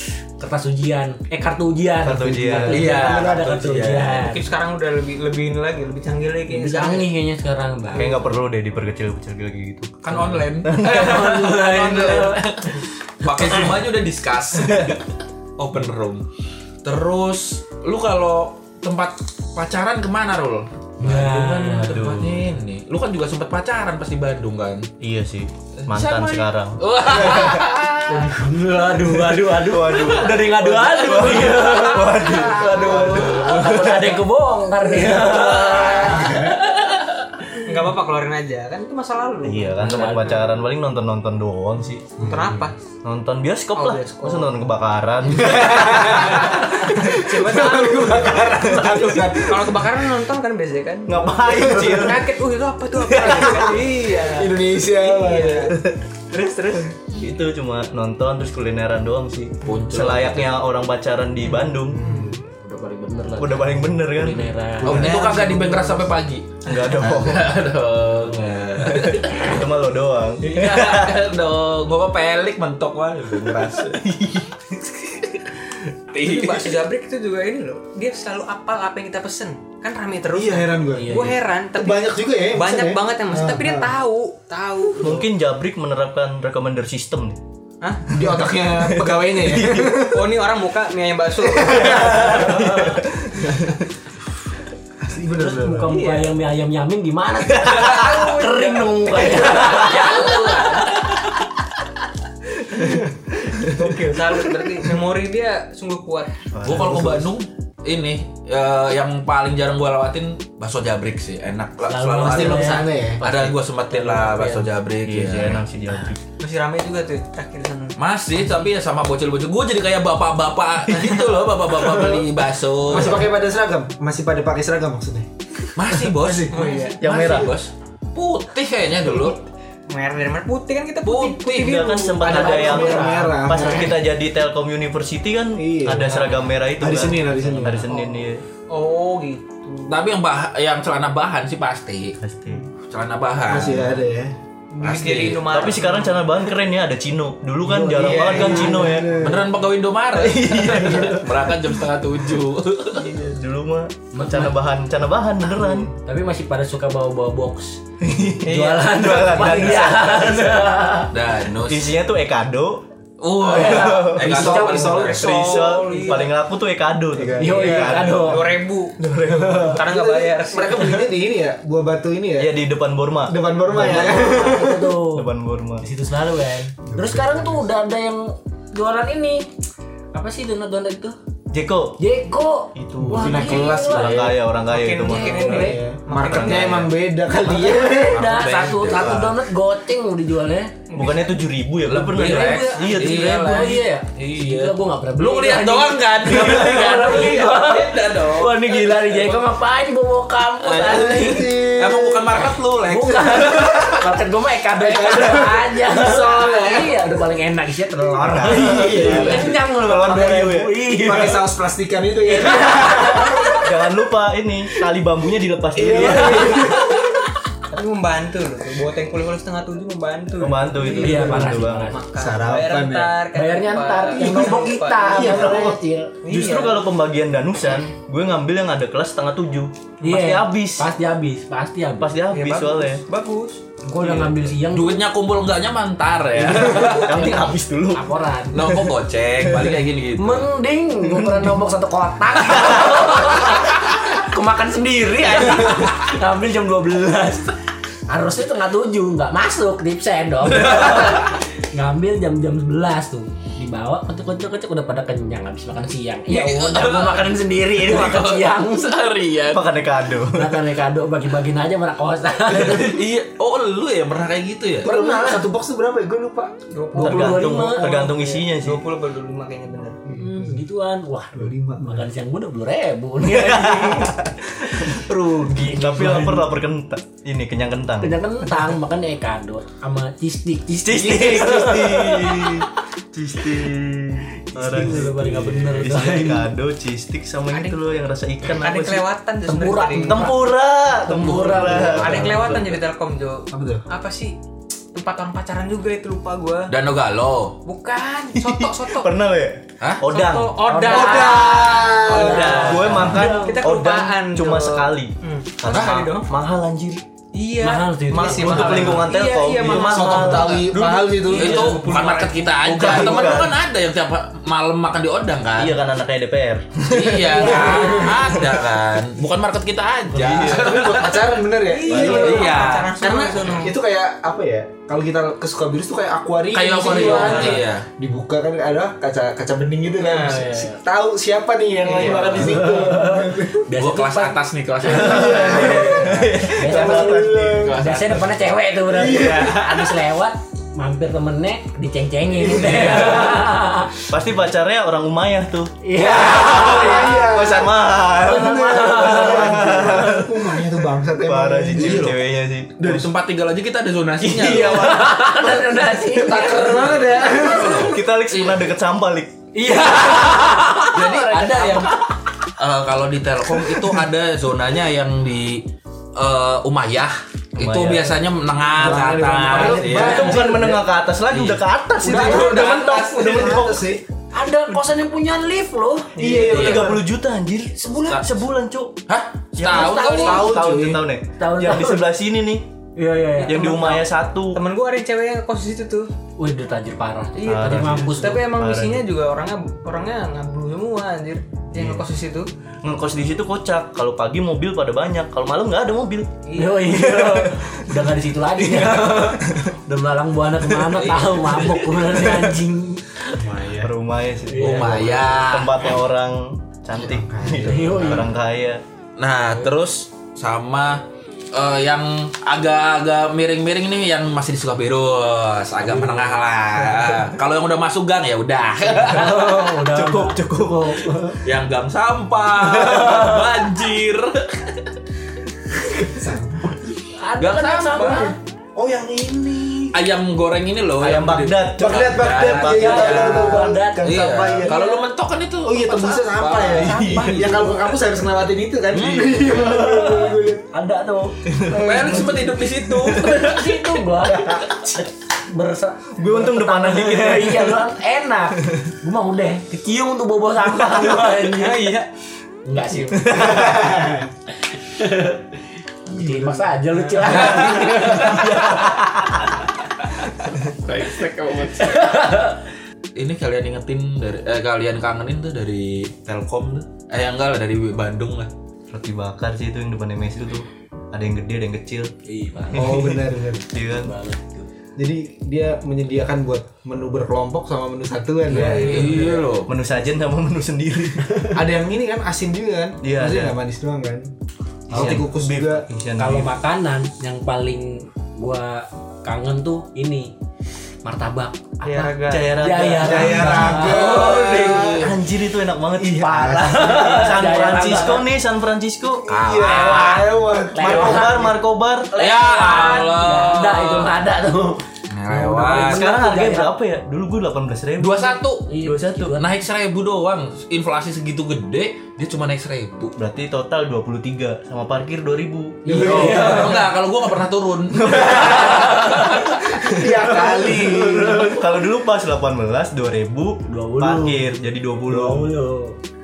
kertas ujian, eh kartu ujian. Kartu ujian. Iya, Iya, ada kartu kartu ujian. ujian. Mungkin sekarang udah lebih lebih ini lagi, lebih canggih lagi. Bisa canggih kayaknya sekarang, Bang. kayak nggak perlu deh diperkecil-kecil lagi gitu Kan online. online. Pakai Zoom aja udah discuss. Eh. Open room. Terus lu kalau tempat pacaran kemana Rul? Bandung kan tempatnya ini. Lu kan juga sempat pacaran pas di Bandung kan? iya sih mantan Sama- sekarang Aduh, aduh, aduh, waduh Dari ngadu aduh. waduh waduh Iya. Takut ada yang kebongkar nih. Enggak apa-apa keluarin aja. Kan itu masa lalu. iya kan teman pacaran paling nonton-nonton doang sih Kenapa? nonton bioskop Oh, lah bioskop. masa nonton kebakaran Coba tahu kebakaran. Kalau kebakaran nonton kan biasanya kan. ngapain sih Kaget, uh itu apa tuh apa? Iya. Indonesia Iya. terus terus itu cuma nonton terus kulineran doang sih Puncul. selayaknya orang pacaran di Bandung udah paling bener lah udah paling bener kan kulineran Oh, itu kagak di bengkeras sampai pagi. nggak dong Aduh. itu mah lo doang Aduh, gua mah pelik mentok wah. Tapi Mbak Jabrik itu juga ini loh Dia selalu apal apa yang kita pesen Kan rame terus Iya heran gue. Gue heran tapi Banyak juga ya. yang Banyak pesen ya. banget yang masuk Tapi dia tahu Tahu mungkin Jabrik menerapkan recommender system nih Hah? Di otaknya Pegawainya ya? oh ini orang muka mie ayam bakso Asli bener terus bener. muka-muka yang mie ayam yamin gimana tuh? kering dong mukanya Salut berarti memori dia sungguh kuat Gua kalau ke Bandung ini eh, yang paling jarang gua lewatin bakso jabrik sih enak lah Selalu selalu pasti ada lo kesana ya? padahal gua sempetin lah bakso jabrik iya ya. sih enak sih Jabrik Masih rame juga tuh terakhir sana masih tapi ya sama bocil-bocil gua jadi kayak bapak-bapak gitu loh bapak-bapak beli bakso Masih pakai pada seragam? Masih pada pakai seragam maksudnya? masih bos Oh iya Yang Masih, merah? bos putih kayaknya dulu Merah dari merah putih kan kita putih putih Iya kan sempat ada, merah, yang merah, merah. pas kita jadi Telkom University kan Iya. ada seragam merah itu Hari kan. Senin, hari Senin. hari Senin iya Oh gitu tapi yang bah yang celana bahan sih pasti pasti celana bahan Masih ada ya. Pasti. Jadi Indomaret tapi sekarang celana bahan keren ya ada Cino dulu kan jarang banget kan Cino ya beneran pegawai Indomaret berangkat jam setengah tujuh Iya, dulu mah cana bahan cana bahan beneran Iya. tapi masih pada suka bawa-bawa box jualan jualan dan danus Iya. isinya tuh ekado Uh, Risol, risol, risol paling laku tuh ekado tuh Ekado. yo iya aduh dua ribu karena nggak bayar Mereka belinya di ini ya, buah batu ini ya. ya di depan Borma Depan Burma ya. itu tuh depan Borma di situ selalu kan terus sekarang tuh udah ada yang jualan ini apa sih donat donat itu Jeko Jeko Itu, Wah, itu naik gila. kelas, orang kaya orang kaya itu mah makin ini Iya. Marketnya emang beda kali ya. beda Eh, satu satu donat goceng udah dijualnya bukannya tujuh ribu ya lu pernah Lebih, ya? Lex. iya Iya, tujuh ribu oh Lex. iya ya Iya. Gila, gua nggak pernah Lu beli. ngeliat doang kan? Nggak beli kan? Iya. Beda dong. Wah ini gila nih Jeko ngapain bawa kampus anjing Emang bukan market lu, Lex. Bukan. Market gue mah EKB aja. Soalnya iya udah paling enak isinya telur. Kenyang lu Telur pakai dua ribu, iya. Pakai saus plastikan itu ya. jangan lupa ini tali bambunya dilepas dulu ya tapi membantu loh tuh. bawa tengkul kulit setengah tujuh membantu membantu itu Iya, Membantu makasih, banget. makan Sarapan bayar ya. ntar kan Bayarnya lupa. ntar yang nombok Lupa. kita. Iya. yang nombok kecil. Iya. Justru kalau pembagian danusan, gue ngambil yang ada kelas setengah tujuh, Iya. pasti habis, Pasti habis, pasti habis. Iya. pasti Iya, habis bagus. soalnya. bagus Iya. Gue udah ngambil siang Duitnya kumpul enggaknya mantar ya. Yang penting habis dulu. laporan. Nombok goceng, balik kayak gini gitu. Mending gue pernah nombok satu kotak. Kemakan sendiri aja. Ngambil jam 12. Harusnya tengah tujuh nggak masuk dipsen dong. Ngambil jam-jam 11 tuh dibawa kocok-kocok-kocok udah pada kenyang habis makan siang. Ya udah Ya gue makanin sendiri ini makan siang. Seharian. Makannya kado. Makan kado bagi-bagiin aja mana kosan. Iya, oh lu ya pernah kayak gitu ya? Pernah lah, satu box tuh berapa ya? Gue lupa. dua puluh 25. Tergantung tergantung isinya sih. dua puluh atau dua puluh lima kayaknya bener Hmm, gituan. Wah, 25. makan siang gue udah 20 ribu nih. anjing. Rugi. Tapi lapar lapar kentang. Ini kenyang kentang. Kenyang kentang makan ekado sama cheese stick. Cheese stick. Cisti, cisti, cisti. Orang Cisti udah paling nggak bener. Isinya kado, cistik sama itu loh yang rasa ikan ada apa yang sih? kelewatan tuh Tempura, sebenarnya. Tempura, Tempura. ada Iya. yang kelewatan jadi telkom jo Apa tuh? apa sih tempat orang pacaran juga itu lupa gua Danau Galo. bukan soto soto Pernah lo ya? Hah? Odang. Soto odang. Odang. Gue makan Kita odang kelupaan, cuma Jo. sekali. Hmm. Karena Sekali dong. Mahal anjir. Iya. Mahal tuh itu. Masih Untuk mahal. lingkungan Iya, Telkom, Iya, gitu. mahal. Soto Betawi mahal itu. Itu Iya, bukan market kita Bukan, aja. Temen lu bukan. kan ada yang tiap malam makan di odang kan? Iya kan anaknya DPR. Iya kan? Ada kan? Bukan market kita aja. Tapi buat pacaran bener ya? Iya. Iya. Pacaran Karena semua sono. Itu kayak apa ya? Kalau kita ke Sukabirus tuh kayak akuarium. Kayak akuarium, sih, iya. Dibuka kan ada kaca kaca bening gitu Nah, kan. iya. Si- Tahu siapa nih yang lagi makan di situ. gua kelas atas nih kelas atas. Biasanya, Iya. Kelas atas nih, biasanya depannya cewek tuh berarti. Abis lewat mampir temennya diceng-cengin udah. Pasti pacarnya orang Umayyah tuh. Iya. Kosan mahal. Rumahnya tuh bangsat emang. Parah sih Iya loh. cewek-ceweknya sih. Dari tempat tinggal aja kita ada zonasinya. Iya, loh. Pak. Udah sih. Taker banget ya. Kita Lex pernah deket sampah, Lik. Iya. Jadi ada yang eh, kalau di Telkom itu ada zonanya yang di eh, Umayyah. Itu Umayyah. biasanya menengah ke Padahal atas. Iya. Itu bukan menengah ke atas lagi, udah ke atas itu. Udah, udah mentok, atas. udah mentok. sih. Ada kosan yang punya lift loh. Iya, tiga puluh juta anjir. Sebulan. Sebulan, Cuk. Ya, Hah? Setahun kali. Setahun, setahun, cuy. setahun ya. Tahun, Yang di tahun. sebelah sini nih, Iya iya. iya. yang di Umayyah satu. Temen gue ada yang cewek yang kos di situ tuh. Wih, udah tajir parah. Iya, tajir mampus. Tapi tuh. emang parah misinya juga orangnya orangnya ngablu semua anjir. Yang ngekos di situ. Ngekos di situ kocak. Kalau pagi mobil pada banyak, kalau malam nggak ada mobil. Yo, iya. udah gak di situ lagi. ya. udah melalang buana kemana tahu mabok bener si anjing. Iya. Perumahan Ya. sih. ya. Umayyah. Tempatnya orang cantik, Iya. orang kaya. Nah, terus sama eh, yang agak-agak miring-miring nih yang masih di Sukaberus, agak menengah lah. Kalau yang udah masuk gang ya udah. Oh, udah. Cukup cukup. yang gang sampah, banjir. Ada Gang kan yang sampah. sama. Oh yang ini. Ayam goreng ini loh. Ayam yang gede. iya. Baghdad. Baghdad, Ayam Baghdad. Iya, Baghdad. iya, betul, betul. Baghdad. Gang Iya. sampah, iya. Kalau lu mentok kan itu. Oh iya tembusnya sampah ya. Sampah. Iya. Yang kalau ke kampus harus ngelewatin itu kan. Ada tuh. Felix sempat hidup di situ. Di situ gua. Bersa Gue untung depanan dikit. ya. iya lu enak gue mah udah kecium tuh bobo sampah gua anjing Iya. enggak sih Iya. Dilepas aja lu cil Ini kalian ingetin dari eh, kalian kangenin tuh dari Telkom tuh. Eh enggak lah dari Bandung lah. Roti bakar sih itu yang depannya Messi itu tuh. Ada yang gede, ada yang kecil. Iya, Pak. Oh benar benar. Iya kan? Jadi dia menyediakan buat menu berkelompok sama menu satuan ya. Iya loh. Menu sajen sama menu sendiri. Ada yang ini kan asin juga kan? Iya, Maksudnya ada. nggak manis doang kan? Roti kukus juga. Isian kalau beef. makanan yang paling gua kangen tuh ini martabak Iya, raga. Jaya Raga. Jaya Jaya Raga. Anjir itu enak banget sih. parah San Jaya Raga. Francisco nih, San Francisco. Iya, lewat. Marco Bar, Marco Bar. Ya Allah. ada itu nggak ada tuh Lewat. Nah, Sekarang harganya Jaya. berapa ya? Dulu gue 18 ribu. 21 Iya, 21. naik seribu doang inflasi segitu gede dia cuma naik seribu Berarti total 23 sama parkir 2000. Iya. enggak kalau gua nggak pernah turun Ya Iya kan? kali. Kalau dulu pas 18 2000 20. parkir jadi 20. Dulu.